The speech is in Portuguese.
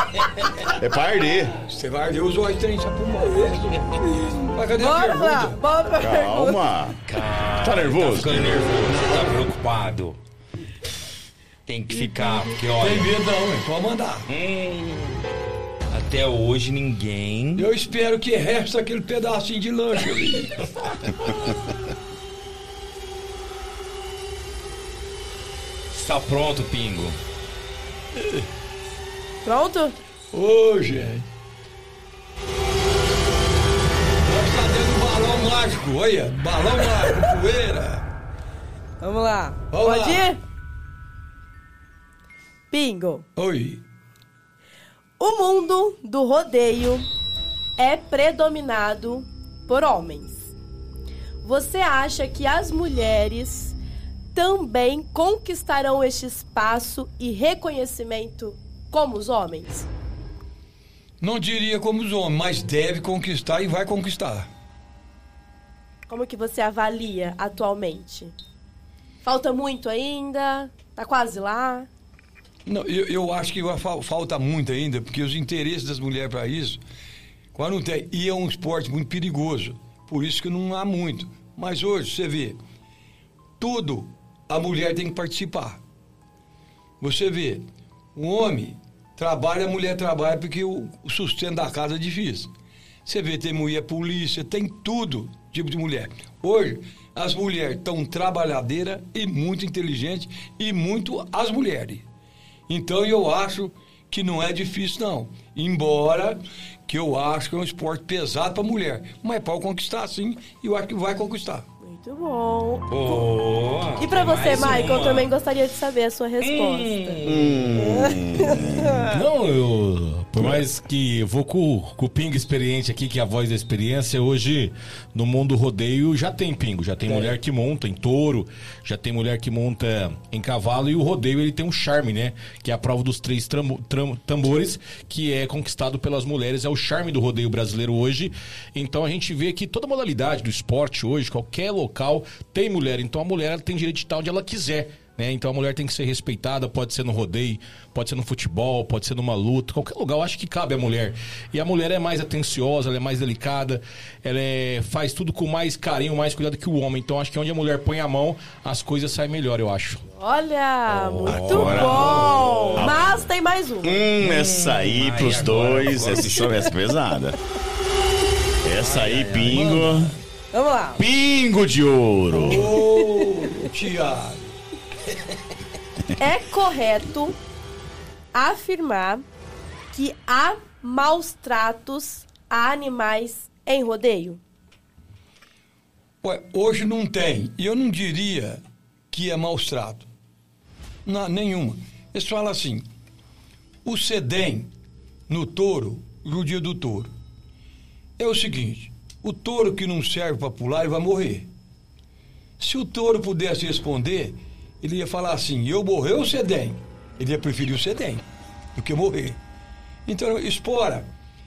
É pra arder. Você vai arder os olhos, trem, sabe é? por mal. Mas cadê a Bora lá, pergunta? bora pra pergunta. Calma. Tá nervoso? Ficando nervoso, tá preocupado. Tem que ficar, porque Tem olha, medo não, hein? Pode mandar. até hoje ninguém. Eu espero que resta aquele pedacinho de lanche ali. Está pronto, Pingo. Pronto? Ô, gente. Nós tá dentro do balão mágico, olha. Balão mágico, poeira. Vamos lá. Vamos Pode lá. ir? Bingo. Oi. O mundo do rodeio é predominado por homens. Você acha que as mulheres também conquistarão este espaço e reconhecimento como os homens? Não diria como os homens, mas deve conquistar e vai conquistar. Como que você avalia atualmente? Falta muito ainda? Tá quase lá? Não, eu, eu acho que vai fal- falta muito ainda, porque os interesses das mulheres para isso, quando não tem, e é um esporte muito perigoso, por isso que não há muito. Mas hoje, você vê, tudo a mulher tem que participar. Você vê, o homem trabalha, a mulher trabalha, porque o, o sustento da casa é difícil. Você vê, tem mulher polícia, tem tudo tipo de mulher. Hoje, as mulheres estão trabalhadeiras e muito inteligentes, e muito as mulheres. Então eu acho que não é difícil não. Embora que eu acho que é um esporte pesado para mulher, mas pode conquistar sim, e eu acho que vai conquistar. Muito bom. Boa. E pra você, Mais Michael, uma. também gostaria de saber a sua resposta. Não, eu. Por mais que eu vou com, com o Pingo experiente aqui, que é a voz da experiência, hoje no mundo rodeio já tem Pingo. Já tem mulher que monta em touro, já tem mulher que monta em cavalo e o rodeio ele tem um charme, né? Que é a prova dos três trambo- tram- tambores, que é conquistado pelas mulheres. É o charme do rodeio brasileiro hoje. Então a gente vê que toda modalidade do esporte hoje, qualquer local, tem mulher. Então a mulher ela tem direito de estar onde ela quiser né? Então a mulher tem que ser respeitada, pode ser no rodeio, pode ser no futebol, pode ser numa luta, qualquer lugar, eu acho que cabe a mulher. E a mulher é mais atenciosa, ela é mais delicada, ela é- faz tudo com mais carinho, mais cuidado que o homem. Então acho que onde a mulher põe a mão, as coisas saem melhor, eu acho. Olha, muito bom. Mas tem mais um. Hum, essa aí ai, pros agora, dois, agora. essa, história- essa é pesada. Essa aí, pingo. Vamos lá. Pingo de ouro. Ô, Tiago, É correto afirmar que há maus tratos a animais em rodeio? ué, hoje não tem, e eu não diria que é maus trato. Não, nenhuma. Eles falam assim, o sedem no touro, judia do touro, é o seguinte, o touro que não serve para pular, ele vai morrer. Se o touro pudesse responder, ele ia falar assim: eu morrer ou sedem? Ele ia preferir o sedem do que morrer. Então, espora